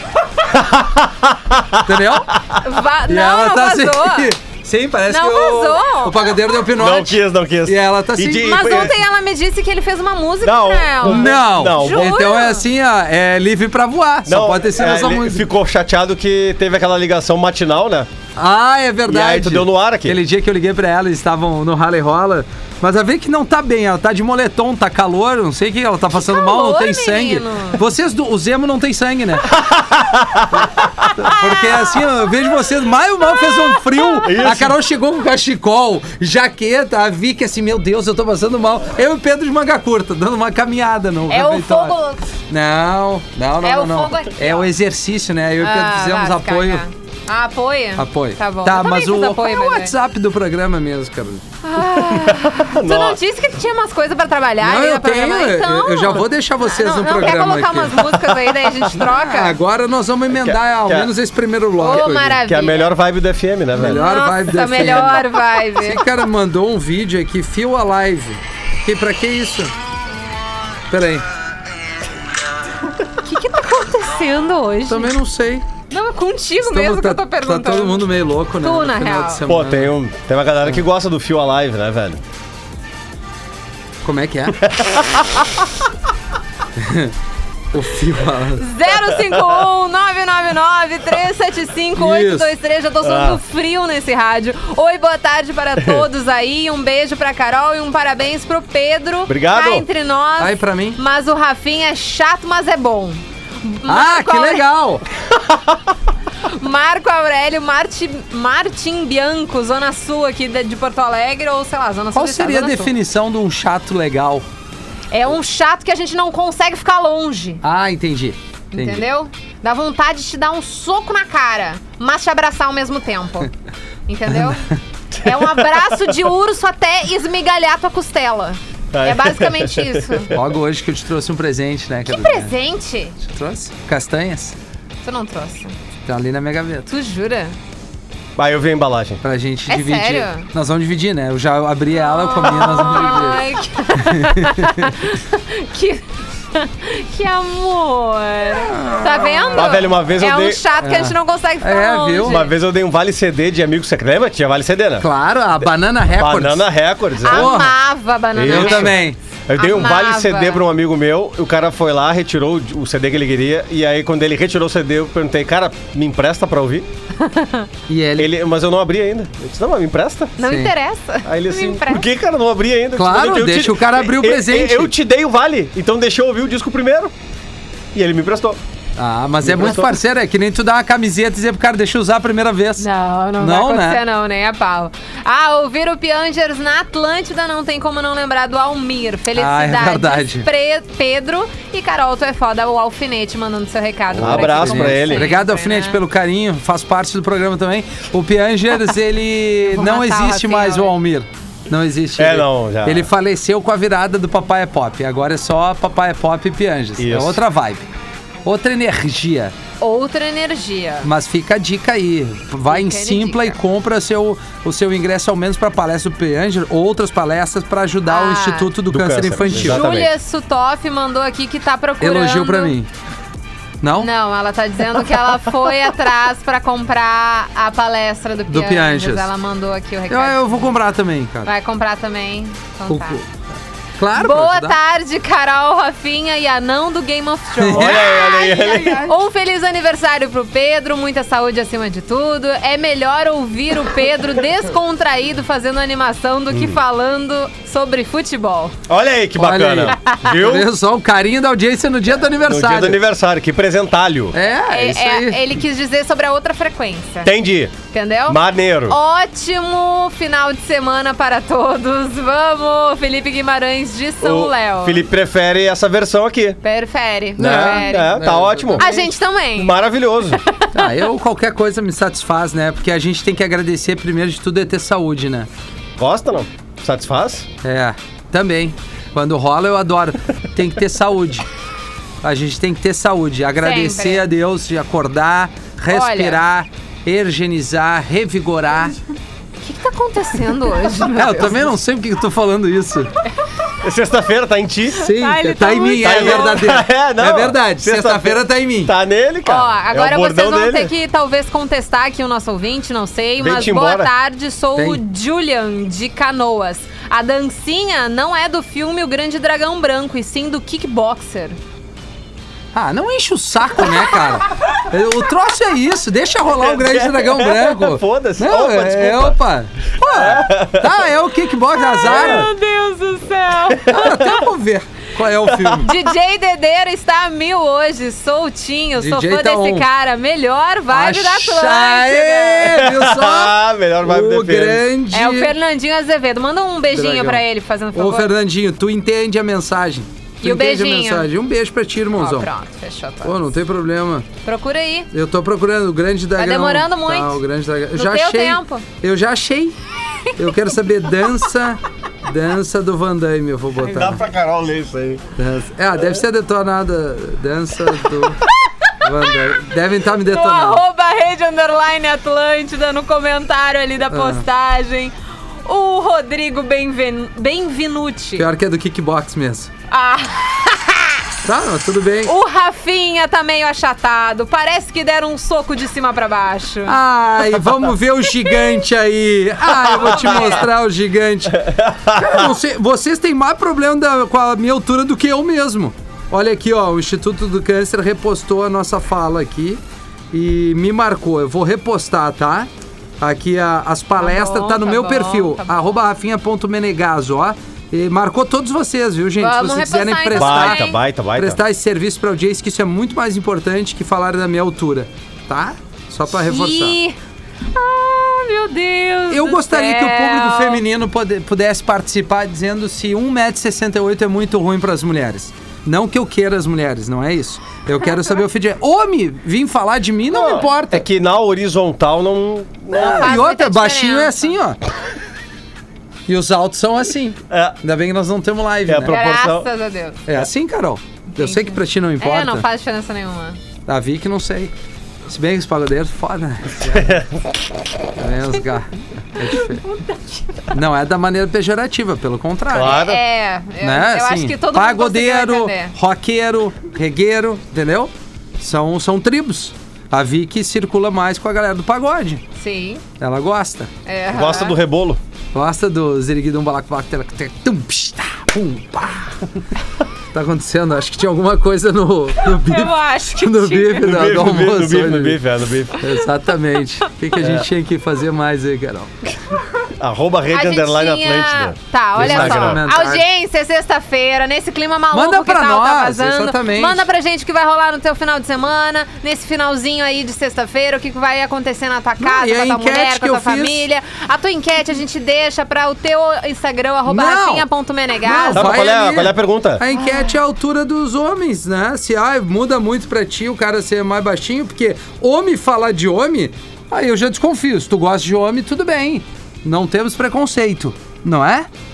Entendeu? Va- não, tá não vazou. assim. Sim, parece Não que o- vazou. o pagodeiro deu pinote. Não quis, não quis. E ela tá assim, de- Mas foi- ontem ela me disse que ele fez uma música Não, pra ela. Não. Não. Juro? Então é assim, ó, é livre pra voar. Só pode ter sido é, essa ele música. Ficou chateado que teve aquela ligação matinal, né? Ah, é verdade. E aí tu deu no ar aqui. Aquele dia que eu liguei pra ela, eles estavam no rally rola. Mas a ver que não tá bem, ela tá de moletom, tá calor, não sei o que, ela tá passando mal, não calor, tem menino. sangue. Vocês, do, o Zemo não tem sangue, né? Porque assim, eu vejo vocês, mal mal fez um frio. A Carol chegou com cachecol, jaqueta, a Vicky assim, meu Deus, eu tô passando mal. Eu e o Pedro de manga curta, dando uma caminhada no É o então. refeitório. fogo- Não, não, não, É não. o não. fogo aqui, é ó. o exercício, né? Eu e o Pedro Ah, fizemos vai ficar apoio. cá. Ah, apoia? Apoio. Tá bom. Tá, Eu também mas fiz o, apoio, qual é o mas é. WhatsApp do programa mesmo, cara? Tu não disse que tinha umas coisas Tá, pra trabalhar? não, aí eu no programa? tenho. eu- Então. Eu já vou deixar vocês não, no não quer programa colocar aqui. umas músicas aí, daí a gente Ah, troca? Agora nós vamos emendar Quer- ao quer- menos esse primeiro Ô, bloco. aqui. maravilha. Que é a melhor vibe do FM, né, velho? Melhor Nossa, vibe da melhor Esse vibe. cara mandou um vídeo aqui, fio a live. Que, pra que isso? Peraí, O que que tá acontecendo hoje? também não sei. Não, é contigo Estamos- mesmo que tá, eu tô tá perguntando. todo mundo meio louco, né? Tu, no na final real. de Pô, semana. tem, um, tem uma galera que gosta do Fio Alive, né, velho? um. Como é que é? o fio a live. 051-999-375-823. Já tô Ah. sentindo frio nesse rádio. Oi, boa tarde para todos aí. Um beijo pra Carol e um parabéns pro Pedro. Obrigado. Tá entre nós. Ai, pra mim. Mas o Rafinha é chato, mas é bom. Ah, que Aurélio- legal! Marco Aurélio Marti, Martim Bianco, Zona Sul aqui de, de Porto Alegre, ou sei lá, Zona Sul. Qual do estado, seria a Zona Sul. definição de um chato legal? É um chato que a gente não consegue ficar longe. Ah, entendi. entendi. Entendeu? Dá vontade de te dar um soco na cara, mas te abraçar ao mesmo tempo. Entendeu? É um abraço de urso até esmigalhar tua costela. Tá. É basicamente isso. Logo hoje que eu te trouxe um presente, né, Que Carolina? presente! Te trouxe? Castanhas? Tu não trouxe. Estão ali na minha gaveta. Tu jura? Aí eu vi a embalagem. Pra gente É dividir. sério? Ah. Nós vamos dividir, né? Eu já abri ela, eu comi, nós vamos dividir. Ai, que... que... Que amor! Tá vendo? Ah, velho, uma vez eu é dei- um chato que a gente não consegue ficar É, longe. viu? Uma vez eu dei um vale CD de amigo secreto. Lembra? Tinha vale CD, né? Claro, a Banana Records. Banana Records. né? Amava a banana. Eu Isso. Hamilton. também. Eu dei um Amava. vale CD pra um amigo meu, e o cara foi lá, retirou o- o CD que ele queria, e aí quando ele retirou o CD, eu perguntei, cara, me empresta pra ouvir? E ele... Ele, mas eu não abri ainda. Eu disse, não, mas me empresta. Não Sim. interessa. Aí ele Não me assim, empresta. por que, cara, não abri ainda? Eu disse, Claro, mas eu deixa o cara abrir o Eu- eu- presente. Eu, te dei o vale, então deixa eu ouvir o disco primeiro. E ele me emprestou. Ah, mas é muito emprestou. parceiro. É que nem tu dar uma camiseta e dizer pro cara, deixa eu usar a primeira vez. Não, Não, não, vai né? acontecer não, nem a pau. Ah, ouvir o Piangers na Atlântida não tem como não lembrar do Almir. Felicidades, Ah, é verdade. Pre- Pedro e Carol, tu é foda, o Alfinete mandando seu recado. Um por aqui, abraço como pra ele. sempre, Obrigado, né? Alfinete, pelo carinho. Faz parte do programa também. O Piangers, ele vou não matar o existe Rafinha mais, o hoje. Almir. Não existe. É, ele. não, já. Ele faleceu com a virada do Papai é Pop. Agora é só Papai é Pop e Pianjas. É Isso. outra vibe. Outra energia. Outra energia. Mas fica a dica aí. Vai em Fica a Simpla e dica. compra seu, o seu ingresso, ao menos para a palestra do Pianjas, outras palestras para ajudar o Ah. Instituto do, Do Câncer, Câncer, Infantil. exatamente. Júlia Sutoff mandou aqui que tá procurando. Elogio para mim. Não? Não, ela tá dizendo que ela foi atrás pra comprar a palestra do Do Pianjas. Pianjas. Ela mandou aqui o Eu, recado. eu vou comprar também, cara. Vai comprar também. Então O- tá. Claro, pra Boa ajudar. tarde, Carol, Rafinha e Anão do Game of Thrones. Olha aí, olha aí, olha aí. Um feliz aniversário pro Pedro, muita saúde acima de tudo. É melhor ouvir o Pedro descontraído fazendo animação do que Hum. falando sobre futebol. Olha aí que Olha bacana. aí. Viu? Olha só, o carinho da audiência no dia do No dia aniversário. do aniversário, que presentalho. É, é, isso É, aí. ele quis dizer sobre a outra frequência. Entendi. Entendeu? Maneiro. Ótimo final de semana para todos. Vamos, Felipe Guimarães de São O então, Léo. Felipe prefere essa versão aqui. Perfere. Né? Perfere. É, É, tá ótimo. A gente também. Maravilhoso. tá- Ah, eu qualquer coisa me satisfaz, né? Porque a gente tem que agradecer primeiro de tudo é ter saúde, né? Gosta, não? Satisfaz? É, também. Quando rola, eu adoro. Tem que ter saúde. A gente tem que ter saúde. Agradecer Sempre. a Deus de acordar, respirar, higienizar, revigorar. O que, que tá acontecendo hoje? meu É, eu Deus? também não sei por que que eu tô falando isso. Sexta-feira tá em ti. Sim, Ah, ele tá, tá em muito mim, Tá é em- verdadeiro. É, não. É verdade. Sexta-feira- Sexta-feira tá em mim. Tá nele, Ó, cara. agora é o vocês bordão vão dele. ter que talvez contestar aqui o nosso ouvinte, não sei, Vem mas te boa embora. tarde, sou Vem. o Julian de Canoas. A dancinha não é do filme O Grande Dragão Branco, e sim do Kickboxer. Ah, não enche o saco, né, cara? o troço é isso, deixa rolar o grande dragão branco. É, Foda-se. Não, Opa, é, desculpa. opa. Pô, tá, é o kickbox É. azar. Deus do céu! Ah, Até vou ver qual é o filme. DJ Dedeiro está a mil hoje, soltinho, sou DJ fã tá um desse on. cara. Melhor vibe da Acha- Atlântica! Aê, viu só? Ah, melhor vibe o do grande... grande... É o Fernandinho Azevedo. Manda um beijinho Dragão. pra ele, fazendo Ô, favor. Fernandinho, tu entende a mensagem. Tu E o entende beijinho? A mensagem. Um beijo pra ti, Ó, irmãozão. pronto, fechou. Tá. Pô, não tem problema. Procura aí. Eu tô procurando o grande dragão. demorando Tá, muito. o grande dragão. Eu No já teu achei. tempo. Eu já achei. Eu quero saber dança. Dança do Van Damme, eu vou botar. Dá pra Carol ler isso aí. Dança. Ah, deve ser detonada. Dança do Van Damme. Devem estar me No detonando. Então, arroba rede underline Atlântida, no comentário ali Ah. da postagem. O Rodrigo Benven Benvenuti. Pior que é do kickbox mesmo. Ah, Tá, mas tudo bem. o Rafinha tá meio achatado. Parece que deram um soco de cima pra baixo. Ah, Ai, vamos ver o gigante aí. Ai, eu vou te mostrar o gigante. Cara, eu não sei- vocês têm mais problema da- com a minha altura do que eu mesmo. Olha aqui, ó, o Instituto do Câncer repostou a nossa fala aqui e me marcou. Eu vou repostar, tá? Aqui a- as palestras, tá, bom, no tá meu bom, perfil, tá bom. arroba rafinha.menegaso, ó. E marcou todos vocês, viu, gente? Vamos Se vocês quiserem repostar, então, prestar Baita, hein? baita, baita. prestar esse serviço pra audiência, que isso é muito mais importante que falar da minha altura, tá? Só pra reforçar. E... Ah, meu Deus. Eu do gostaria que o céu. público feminino pode- pudesse participar dizendo se 1,68m é muito ruim para as mulheres. Não que eu queira as mulheres, não é isso. Eu quero saber o feedback. Homem, vim falar de mim, não, importa. É que na horizontal não. Ah, faz e outra, muita baixinho é diferença. assim, ó. E os altos são assim. É. Ainda bem que nós não temos live, É a né? pro- proporção- Graças a Deus. É assim, Carol. Eu sei que pra ti não importa. É, não faz diferença nenhuma. A Vicky, não sei. Se bem que os pagodeiros, foda. né? Também os gar- é diferente. Não é da maneira pejorativa, pelo contrário. Claro. É, eu, Né? eu Assim, acho que todo Pagodeiro, mundo conseguiu entender. roqueiro, regueiro, entendeu? São, são tribos. A Vicky circula mais com a galera do pagode. Sim. Ela gosta. é. Gosta do rebolo. Gosta do ziriguidum balacobaco. tela- te- tum, psh, tá, pum, pá. Tá acontecendo? Acho que tinha alguma coisa no, no bife. Eu acho que No tinha. bife do, do no bife, almoço. no bife, hoje. no bife, é, no bife. Exatamente. O que, que a É. gente tinha que fazer mais aí, Carol? Arroba rede A gente underline né? tinha- Atlântida. Tá, olha Deixa eu só. comentar. Audiência, sexta-feira, nesse clima maluco Manda pra que tal, tá nós, vazando. exatamente. Manda pra gente o que vai rolar no teu final de semana, nesse finalzinho aí de sexta-feira, o que que vai acontecer na tua casa, e a com a tua enquete mulher, que com a eu tua fiz? família. A tua enquete a gente deixa pra o teu Instagram, arroba Não. rafinha.menegas. Não, Sabe Vai qual é, a- ali. qual é a pergunta? A enquete é a altura dos homens, né? Se ah, muda muito pra ti o cara ser mais baixinho, porque homem falar de homem, aí eu já desconfio. Se tu gosta de homem, tudo bem. Não temos preconceito. não é?